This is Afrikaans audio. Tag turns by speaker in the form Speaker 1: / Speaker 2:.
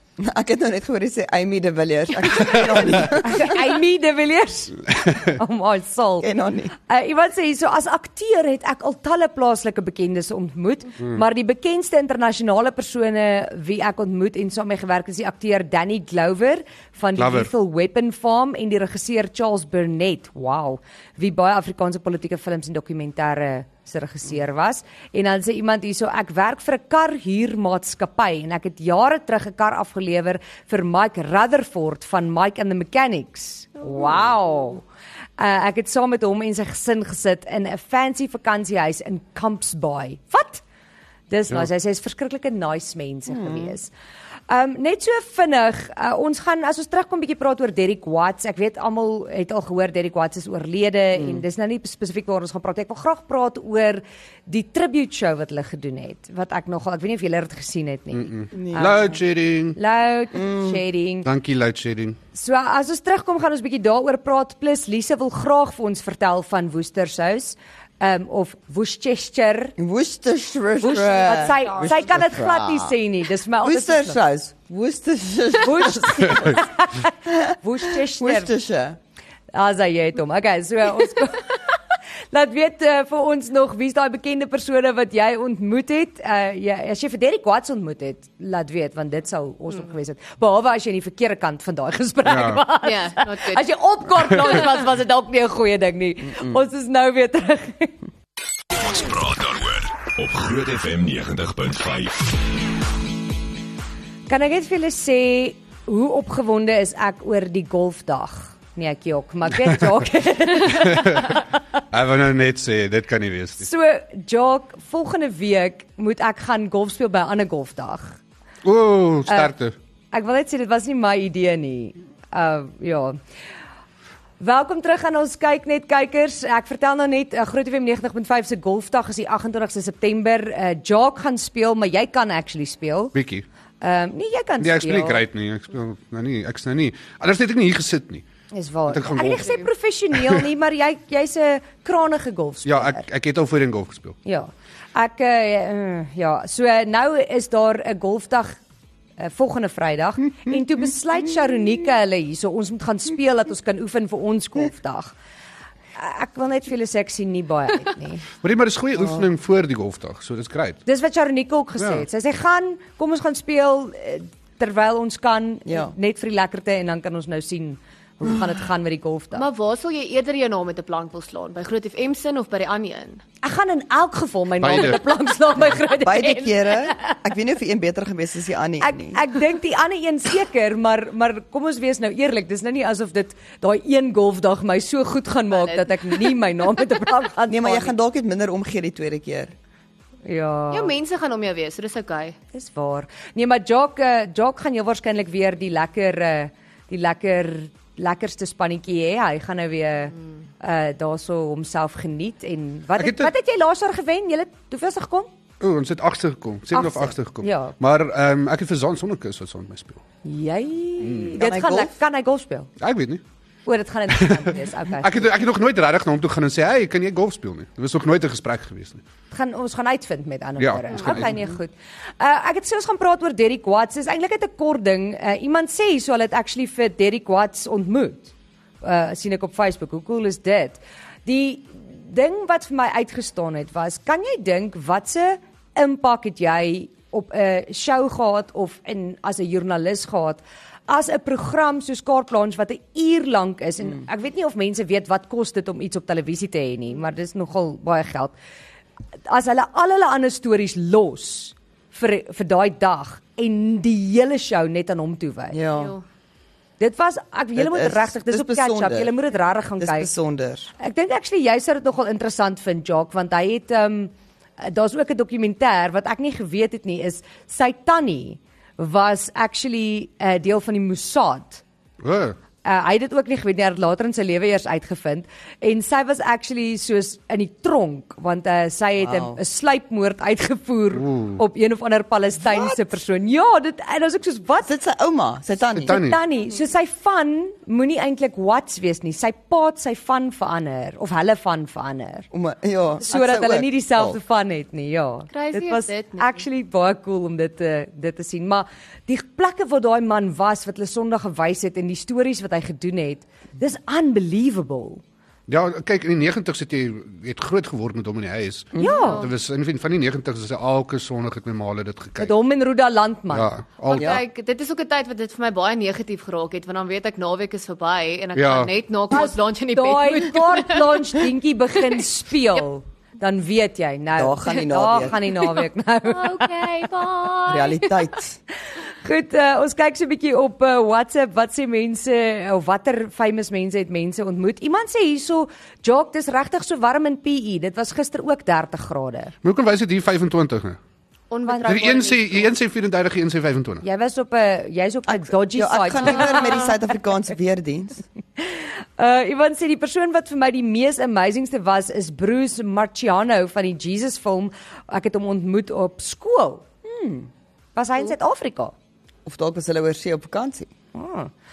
Speaker 1: Ek het nou net gehoor jy sê Amy de Villiers. Ek ken haar nie.
Speaker 2: Amy De Villiers. Oh my soul.
Speaker 1: Ken haar nie.
Speaker 2: Uh, iemand sê hierso as akteur het ek al talle plaaslike bekendes ontmoet, mm. maar die bekendste internasionale persone wie ek ontmoet en saam mee gewerk het is die akteur Danny Glover van die
Speaker 3: Glover.
Speaker 2: Lethal Weapon Farm en die regisseur Charles Burnett. Wow, wie baie Afrikaanse politieke films en dokumentêre se regisseur was. En dan sê iemand hierso ek werk vir 'n karhuurmaatskappy en ek het jare terug 'n kar afgelewer vir Mike Rutherford van Mike and the Mechanics. Wow. Uh, ek het saam met hom en sy gesin gesit in 'n fancy vakansiehuis in Camps Bay. Wat? Dis ja. nice. Hy sê is verskriklike nice mense hmm. gewees. Um net so vinnig, uh, ons gaan as ons terugkom bietjie praat oor Derrick Watts. Ek weet almal het al gehoor Derrick Watts is oorlede hmm. en dis nou nie spesifiek waar ons gaan praat. nie. Ek wil graag praat oor die tribute show wat hulle gedoen het. Wat ek nogal, ek weet nie of julle dit gesien het nie. Mm -mm.
Speaker 3: Nee. Load shedding.
Speaker 2: Loud shading.
Speaker 3: Dankie load shedding.
Speaker 2: So as ons terugkom gaan ons bietjie daaroor praat plus Lise wil graag vir ons vertel van Worcestershire um of Worcestershire
Speaker 1: Worcestershire.
Speaker 2: Woes, wat sy sy kan dit glad nie sê nie. Dis vir my altyd
Speaker 1: Worcestershire. Worcestershire.
Speaker 2: Worcestershire. Worcestershire.
Speaker 1: Worcestershire.
Speaker 2: As jy het hom. Okay, so ons kom- Laat weet uh, vir ons nog wie's daai bekende persone wat jy ontmoet het. Uh jy as jy vir Derek Watts ontmoet het, laat weet want dit sou
Speaker 4: Hmm.
Speaker 2: awesome mm. gewees het. Behalwe as jy aan die verkeerde kant van daai gesprek ja.
Speaker 3: Ja.
Speaker 2: was.
Speaker 4: Ja, not good.
Speaker 2: As jy opkort langs was, was dit dalk nie 'n goeie ding nie. Mm -mm. Ons is nou weer terug.
Speaker 5: Ons praat daaroor op Groot FM 90.5.
Speaker 2: Kan ek net vir julle sê hoe opgewonde is ek oor die golfdag? Nee, ek jok, maar ek weet jok.
Speaker 3: Ek wou nou net sê dit kan nie wees nie.
Speaker 2: so jok, volgende week moet ek gaan golf speel by 'n ander golfdag.
Speaker 3: Ooh, sterkte.
Speaker 2: Ek wil net sê dit was nie my idee nie. Uh ja. Welkom terug aan ons kyk net kykers. Ek vertel nou net uh, Groot FM 90.5 se golfdag is die 28ste September. Uh Jock gaan speel, maar jy kan actually speel.
Speaker 3: Bietjie.
Speaker 2: Ehm um, nee, jy kan
Speaker 3: Nee, ek
Speaker 2: speel.
Speaker 3: speel nie great nie. Ek speel nou nie. Ek's nou nie. Anders het ek nie hier gesit nie.
Speaker 2: Dis waar.
Speaker 3: Want ek
Speaker 2: Ek
Speaker 3: gaan
Speaker 2: het nie
Speaker 3: golf.
Speaker 2: gesê professioneel nie, maar jy jy's 'n kranige golfspeler.
Speaker 3: Ja, ek ek het al voorheen golf gespeel.
Speaker 2: Ja. Ek eh, eh, ja, so eh, nou is daar 'n golfdag uh, volgende Vrydag en toe besluit Sharonika hulle hierso ons moet gaan speel dat ons kan oefen vir ons golfdag. Eh, Ek wil net vir julle sê ek sien nie baie uit nie.
Speaker 3: Maar dit maar dis goeie
Speaker 2: Ja.
Speaker 3: oefening voor die golfdag. So dis great.
Speaker 2: Dis wat Sharonika ook gesê
Speaker 3: Ja.
Speaker 2: het. Sy sê gaan, kom ons gaan speel eh, terwyl ons kan
Speaker 1: Ja.
Speaker 2: net vir die lekkerte en dan kan ons nou sien hoe gaan dit gaan met die golfdag.
Speaker 4: Maar waar sal jy eerder jou naam met 'n plank wil slaan? By Groot FM sin of by die ander een?
Speaker 2: Ek gaan in elk geval my naam
Speaker 3: Beide.
Speaker 2: op 'n plank slaan by Groot
Speaker 1: Beide
Speaker 2: FM.
Speaker 1: kere. Ek weet nie of die een beter gewees is as die ander
Speaker 2: Ek
Speaker 1: een nie.
Speaker 2: ek dink die ander een seker, maar maar kom ons wees nou eerlik, dis nou nie asof dit daai een golfdag my so goed gaan maak dat ek nie my naam met 'n plank gaan
Speaker 1: Nee, maar jy
Speaker 2: staan
Speaker 1: gaan dalk net minder omgee die tweede keer.
Speaker 2: nie. ja.
Speaker 4: Jou mense gaan om jou wees, so dis okay.
Speaker 2: Dis waar. Nee, maar Jock uh, Jock gaan heel waarskynlik weer die lekker uh, die lekker lekkerste spannetjie hê. Hy gaan nou weer
Speaker 1: Hmm.
Speaker 2: uh daarso homself geniet en wat
Speaker 3: Ek
Speaker 2: het, het,
Speaker 3: het dit-
Speaker 2: wat het jy laas jaar gewen? Jy het hoeveelste er gekom?
Speaker 3: Ooh, ons het 8ste gekom. 7 of 8ste
Speaker 2: Agste,
Speaker 3: gekom.
Speaker 2: ja.
Speaker 3: Maar ehm um, ek het vir Zon Sonnekus wat saam met my speel.
Speaker 2: Jy mm.
Speaker 1: Hmm. Kan
Speaker 2: dit
Speaker 1: hy
Speaker 2: gaan
Speaker 1: golf?
Speaker 2: lek- kan hy golf speel.
Speaker 3: Ek weet nie.
Speaker 2: O, dit gaan interessant wees. Okay.
Speaker 3: Ek het ek het nog nooit regtig na hom toe gaan en sê, "Hey, kan jy golf speel nie?" Dit was nog nooit 'n gesprek gewees nie.
Speaker 2: gaan ons gaan uitvind met ander
Speaker 3: Ja,
Speaker 2: woorde.
Speaker 3: ons gaan
Speaker 2: Okay, nee, goed. Uh ek het sê ons gaan praat oor Derrick Watts. Dis eintlik net 'n kort ding. Uh iemand sê so hulle het actually vir Derrick Watts ontmoet. Uh sien ek op Facebook. Hoe cool is dit? Die ding wat vir my uitgestaan het was, kan jy dink watse impak het jy op 'n show gehad of in as 'n joernalis gehad? as 'n program soos Kaartplans wat 'n uur lank is en
Speaker 3: Hmm.
Speaker 2: mm. ek weet nie of mense weet wat kos dit om iets op televisie te hê nie, maar dis nogal baie geld as hulle al hulle ander stories los vir vir daai dag en die hele show net aan hom toewy. Ja.
Speaker 1: Ja.
Speaker 4: Jo.
Speaker 2: Dit was ek
Speaker 1: Dit
Speaker 2: julle moet
Speaker 1: is-
Speaker 2: regtig dis
Speaker 1: dis
Speaker 2: op catch-up.
Speaker 1: besonder.
Speaker 2: Julle moet dit regtig gaan
Speaker 1: Dis
Speaker 2: kyk.
Speaker 1: besonder.
Speaker 2: Ek dink actually jy sou dit nogal interessant vind Jacques want hy het ehm um, daar's ook 'n dokumentêr wat ek nie geweet het nie is sy tannie was actually 'n uh, deel van die Mossad.
Speaker 3: O,
Speaker 2: Uh, hy het dit ook nie geweet nie, hy het later in sy lewe eers uitgevind en sy was actually soos in die tronk want uh, sy het 'n
Speaker 1: Wow.
Speaker 2: wow. sluipmoord uitgevoer Ooh. op een of ander Palestynse persoon. Ja, dit en as ek soos wat
Speaker 1: Dit sy ouma, sy tannie.
Speaker 3: Sy
Speaker 2: Tannie.
Speaker 3: tannie.
Speaker 2: Tannie, so sy van moenie eintlik what's wees nie. Sy paat sy van verander of hulle van verander
Speaker 1: Om ja, ek
Speaker 2: sodat
Speaker 1: sou
Speaker 2: hulle
Speaker 1: ook-
Speaker 2: nie dieselfde
Speaker 1: Oh.
Speaker 2: van het nie. Ja.
Speaker 4: Crazy
Speaker 2: dit
Speaker 4: is
Speaker 2: was
Speaker 4: dit nie.
Speaker 2: actually baie cool om dit te dit te sien, maar die plekke waar daai man was wat hulle Sondag gewys het en die stories wat hy gedoen het, dis unbelievable.
Speaker 3: ja, kyk, in die 90's het jy het groot geword met hom in die huis.
Speaker 2: Ja.
Speaker 3: Dit was in die- van die 90's is elke Sondag het my ma hulle dit gekyk.
Speaker 2: Met hom en Ruda Landman.
Speaker 3: Ja,
Speaker 4: Maar
Speaker 3: al
Speaker 4: ja. kyk, dit is ook 'n tyd wat dit vir my baie negatief geraak het want dan weet ek naweek is verby en ek
Speaker 3: Ja.
Speaker 4: ja. gaan net na kos lunch in die bed
Speaker 2: Daai
Speaker 4: moet.
Speaker 2: kort lunch dingetjie begin speel. Dan weet jy nou.
Speaker 1: Daar gaan die
Speaker 2: Daar
Speaker 1: naweek.
Speaker 2: gaan die naweek nou.
Speaker 4: Okay, bye.
Speaker 1: realiteit.
Speaker 2: Goed, uh, ons kyk so 'n bietjie op uh, WhatsApp wat sê mense eh, of watter famous mense het mense ontmoet. Iemand sê hierso, "Jock, dis regtig so warm in PE. Dit was gister ook 30 grade."
Speaker 3: Moet kan wys dit hier 25 nou.
Speaker 4: Onbetroubaar.
Speaker 3: Die een sê die een sê 34, die een sê 25.
Speaker 2: Jy was op 'n jy's op 'n dodgy
Speaker 1: Ja, ek gaan
Speaker 2: site.
Speaker 1: liewer met die Suid-Afrikaanse weerdiens.
Speaker 2: Uh iemand sê die persoon wat vir my die mees amazingste was is Bruce Marciano van die Jesus film. Ek het hom ontmoet op skool. Hmm. Was hy in Suid-Afrika?
Speaker 1: Of dalk was hulle oor see op vakansie.
Speaker 2: Ah.